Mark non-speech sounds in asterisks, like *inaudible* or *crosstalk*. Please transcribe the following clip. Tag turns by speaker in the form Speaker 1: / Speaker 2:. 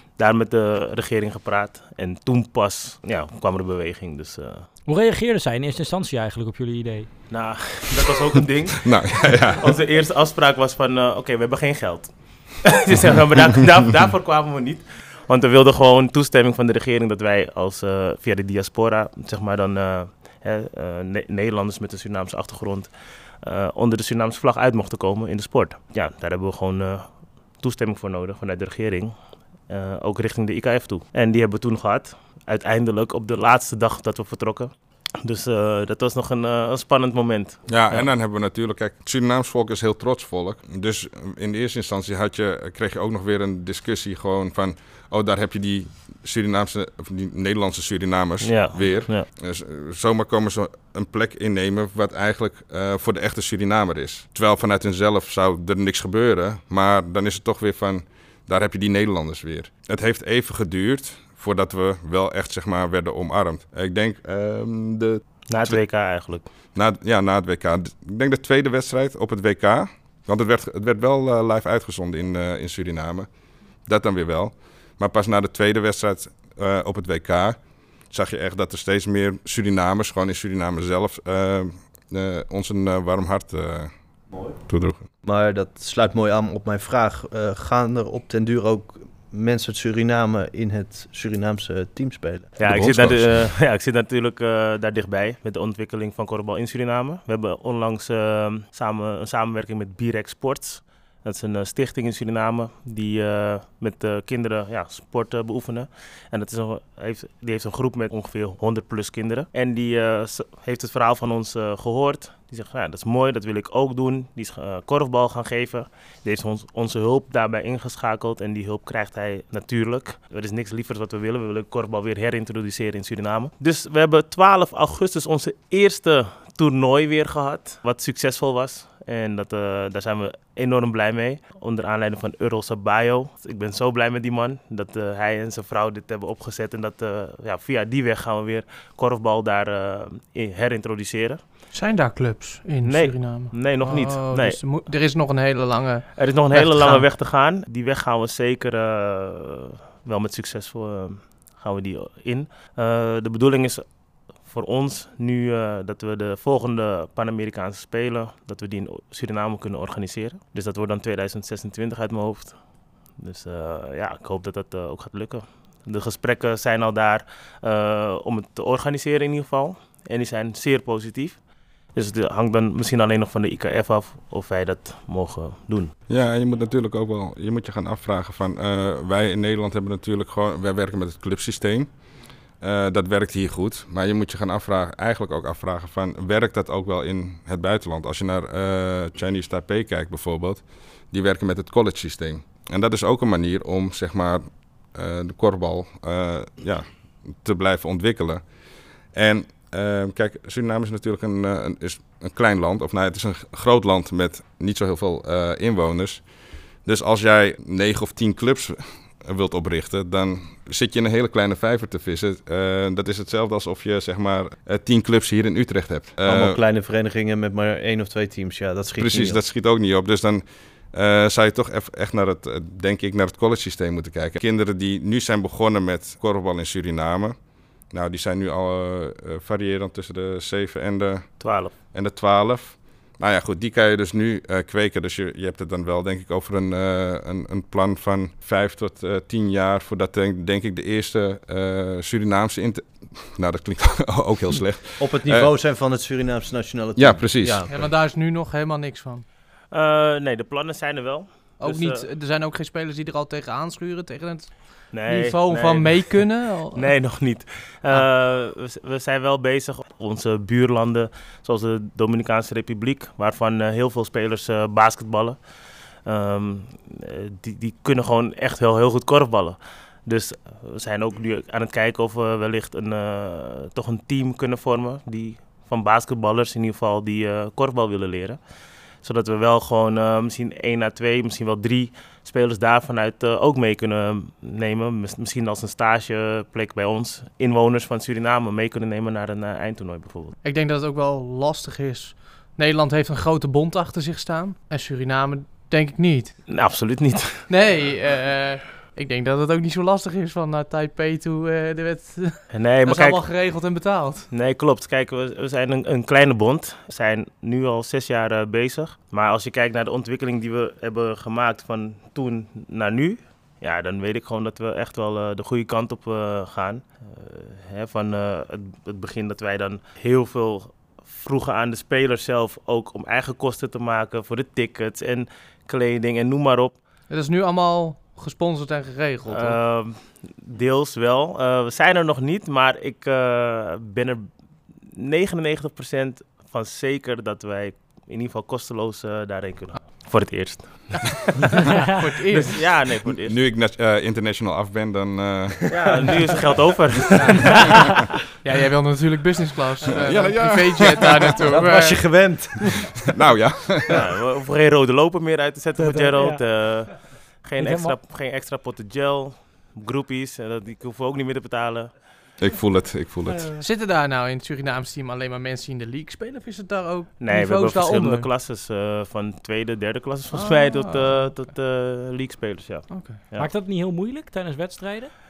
Speaker 1: Daar met de regering gepraat. En toen pas ja, kwam er een beweging. Dus eh,
Speaker 2: Hoe reageerden zij in eerste instantie eigenlijk op jullie idee?
Speaker 1: nou, *laughs* dat was ook een ding. *laughs*
Speaker 3: Nou, ja, ja.
Speaker 1: Onze eerste afspraak was van, eh, oké, we hebben geen geld. Ze zeggen, maar daar, daar- daarvoor kwamen we niet. Want we wilden gewoon toestemming van de regering dat wij als, eh, via de diaspora, zeg maar dan eh, hè, eh, Ne- Nederlanders met een Surinaamse achtergrond, eh, onder de Surinaamse vlag uit mochten komen in de sport. Ja, daar hebben we gewoon eh, toestemming voor nodig vanuit de regering. Eh, ook richting de IKF toe. En die hebben we toen gehad. Uiteindelijk op de laatste dag dat we vertrokken. Dus eh, dat was nog een, eh, een spannend moment.
Speaker 3: Ja,
Speaker 1: Ja.
Speaker 3: en dan hebben we natuurlijk, kijk, het Surinaams volk is heel trots volk. Dus in de eerste instantie had je, kreeg je ook nog weer een discussie gewoon van, oh daar heb je die Surinaamse, of die Nederlandse Surinamers
Speaker 1: Ja.
Speaker 3: weer.
Speaker 1: Ja.
Speaker 3: Dus, zomaar komen ze een plek innemen wat eigenlijk voor de echte Surinamer is. Terwijl vanuit hunzelf zou er niks gebeuren, maar dan is het toch weer van, daar heb je die Nederlanders weer. Het heeft even geduurd voordat we wel echt, zeg maar, werden omarmd. Ik denk, ehm, de
Speaker 1: Na het WK eigenlijk.
Speaker 3: na, ja, na het WK. Ik denk de tweede wedstrijd op het WK. Want het werd, het werd wel eh, live uitgezonden in, eh, in Suriname. Dat dan weer wel. Maar pas na de tweede wedstrijd eh, op het WK zag je echt dat er steeds meer Surinamers, gewoon in Suriname zelf, ons een warm hart toedroegen.
Speaker 4: Maar dat sluit mooi aan op mijn vraag. Eh, gaan er op den duur ook mensen uit Suriname in het Surinaamse team spelen?
Speaker 1: Ja,
Speaker 3: De
Speaker 1: ik zit, eh, *laughs* ja, ik zit natuurlijk eh, daar dichtbij met de ontwikkeling van korfbal in Suriname. We hebben onlangs eh, samen, een samenwerking met Birek Sports. Dat is een eh, stichting in Suriname die eh, met eh, kinderen ja, sport beoefenen. En dat is een, heeft, die heeft een groep met ongeveer 100 plus kinderen. En die heeft het verhaal van ons eh, gehoord. Die zegt, ja, dat is mooi, dat wil ik ook doen. Die is korfbal gaan geven. Die heeft onze hulp daarbij ingeschakeld. En die hulp krijgt hij natuurlijk. Er is niks lievers wat we willen. We willen korfbal weer herintroduceren in Suriname. Dus we hebben 12 augustus onze eerste toernooi weer gehad. Wat succesvol was. En dat, eh, daar zijn we enorm blij mee. Onder aanleiding van Earl Sabayo. Ik ben zo blij met die man. Dat eh, hij en zijn vrouw dit hebben opgezet. En dat eh, ja, via die weg gaan we weer korfbal daar in herintroduceren.
Speaker 5: Zijn daar clubs in
Speaker 1: Nee.
Speaker 5: Suriname?
Speaker 1: Nee, nog niet.
Speaker 5: Oh,
Speaker 1: Nee.
Speaker 5: dus er, moet- er is nog een hele lange...
Speaker 1: Er is nog een hele lange
Speaker 5: gaan.
Speaker 1: weg te gaan. Die weg gaan we zeker wel met succes voor, gaan we die in. De bedoeling is voor ons nu eh, dat we de volgende Pan-Amerikaanse Spelen, dat we die in Suriname kunnen organiseren. Dus dat wordt dan 2026 uit mijn hoofd. Dus eh, ja, ik hoop dat dat eh, ook gaat lukken. De gesprekken zijn al daar om het te organiseren in ieder geval. En die zijn zeer positief. Dus het hangt dan misschien alleen nog van de IKF af of wij dat mogen doen.
Speaker 3: Ja, je moet natuurlijk ook wel, je moet je gaan afvragen van, wij in Nederland hebben natuurlijk gewoon, wij werken met het clubsysteem. Eh, dat werkt hier goed, maar je moet je gaan afvragen, eigenlijk ook afvragen van, werkt dat ook wel in het buitenland? Als je naar eh, Chinese Taipei kijkt bijvoorbeeld, die werken met het college systeem. En dat is ook een manier om, zeg maar, eh, de korfbal eh, ja, te blijven ontwikkelen. En kijk, Suriname is natuurlijk een, is een klein land, of nou, het is een groot land met niet zo heel veel inwoners. Dus als jij negen of tien clubs wilt oprichten, dan zit je in een hele kleine vijver te vissen. Eh, dat is hetzelfde alsof je zeg maar eh, tien clubs hier in Utrecht hebt. Eh,
Speaker 4: Allemaal kleine verenigingen met maar één of twee teams. Ja, dat schiet
Speaker 3: Precies,
Speaker 4: niet op.
Speaker 3: dat schiet ook niet op. Dus dan eh, zou je toch echt naar het, eh, denk ik, naar het college systeem moeten kijken. Kinderen die nu zijn begonnen met korfbal in Suriname. Nou, die zijn nu al eh, eh, variërend tussen de 7 en de
Speaker 1: 12.
Speaker 3: en de 12. Nou ja, goed, die kan je dus nu eh, kweken. Dus je, je hebt het dan wel, denk ik, over een, eh, een, een plan van 5 tot eh 10 jaar. Voordat, denk, denk ik, de eerste eh, Surinaamse. Inter *laughs* nou, dat klinkt *laughs* ook heel slecht.
Speaker 4: Op het niveau zijn van het Surinaamse nationale team.
Speaker 3: Ja, precies.
Speaker 4: Ja,
Speaker 5: Ja, maar daar is nu nog helemaal niks van.
Speaker 1: Eh, nee, de plannen zijn er wel.
Speaker 5: Ook
Speaker 1: Dus,
Speaker 5: niet, er zijn ook geen spelers die er al tegen aanschuren, tegen het
Speaker 1: Nee,
Speaker 5: niveau
Speaker 1: nee.
Speaker 5: van mee kunnen. *laughs*
Speaker 1: Nee, nog niet. Eh, we, zijn wel bezig. Onze buurlanden, zoals de Dominicaanse Republiek, waarvan eh, heel veel spelers eh, basketballen. ehm, eh, die, die kunnen gewoon echt heel, heel goed korfballen. Dus we zijn ook nu aan het kijken of we wellicht een, toch een team kunnen vormen. Die, van basketballers in ieder geval die korfbal willen leren. Zodat we wel gewoon misschien één à twee, misschien wel drie spelers daar vanuit eh, ook mee kunnen nemen. Mis- misschien als een stageplek bij ons. Inwoners van Suriname mee kunnen nemen naar een eh, eindtoernooi bijvoorbeeld.
Speaker 5: Ik denk dat het ook wel lastig is. Nederland heeft een grote bond achter zich staan. En Suriname denk ik niet.
Speaker 1: Absoluut niet.
Speaker 5: Nee, *laughs* eh, ik denk dat het ook niet zo lastig is van naar Taipei toe. eh de wet, *laughs*
Speaker 1: Nee,
Speaker 5: dat
Speaker 1: maar
Speaker 5: is
Speaker 1: kijk,
Speaker 5: allemaal geregeld en betaald.
Speaker 1: Nee, klopt. Kijk, we, we zijn een, een kleine bond. We zijn nu al zes jaar eh, bezig. Maar als je kijkt naar de ontwikkeling die we hebben gemaakt van toen naar nu... Ja, dan weet ik gewoon dat we echt wel eh, de goede kant op eh, gaan. Eh, hè, van eh, het, het begin dat wij dan heel veel vroegen aan de spelers zelf... ook om eigen kosten te maken voor de tickets en kleding en noem maar op.
Speaker 5: Het is nu allemaal gesponsord en geregeld.
Speaker 1: Ehm, deels wel. Eh, we zijn er nog niet, maar ik eh, ben er 99% van zeker dat wij in ieder geval kosteloos eh, daarheen kunnen. Voor het eerst. *laughs*
Speaker 5: Voor het eerst.
Speaker 1: Dus, ja, nee, voor het eerst.
Speaker 3: Nu ik eh, international af ben, dan... eh, *laughs*
Speaker 1: Ja, nu is er geld over.
Speaker 5: Ja, jij wil natuurlijk business class. eh,
Speaker 3: Ja, ja.
Speaker 5: Privéjet daar naartoe.
Speaker 4: Dat was je gewend.
Speaker 3: nou ja,
Speaker 1: ja, we hoeven geen rode loper meer uit te zetten voor Gerald. Eh, geen, extra,
Speaker 2: helemaal-
Speaker 1: geen extra potten gel. Groepies, eh, dat die hoeven we ook niet meer te betalen.
Speaker 3: ik voel het, ik voel het.
Speaker 5: Zitten daar nou in het Surinaamse team alleen maar mensen die in de league spelen? Of is het daar ook
Speaker 1: Nee, we hebben verschillende klasses. eh, van tweede, derde klasses volgens
Speaker 5: Ah.
Speaker 1: mij tot, eh tot eh league spelers, ja.
Speaker 5: Oké.
Speaker 1: Ja.
Speaker 2: Maakt dat niet heel moeilijk tijdens wedstrijden?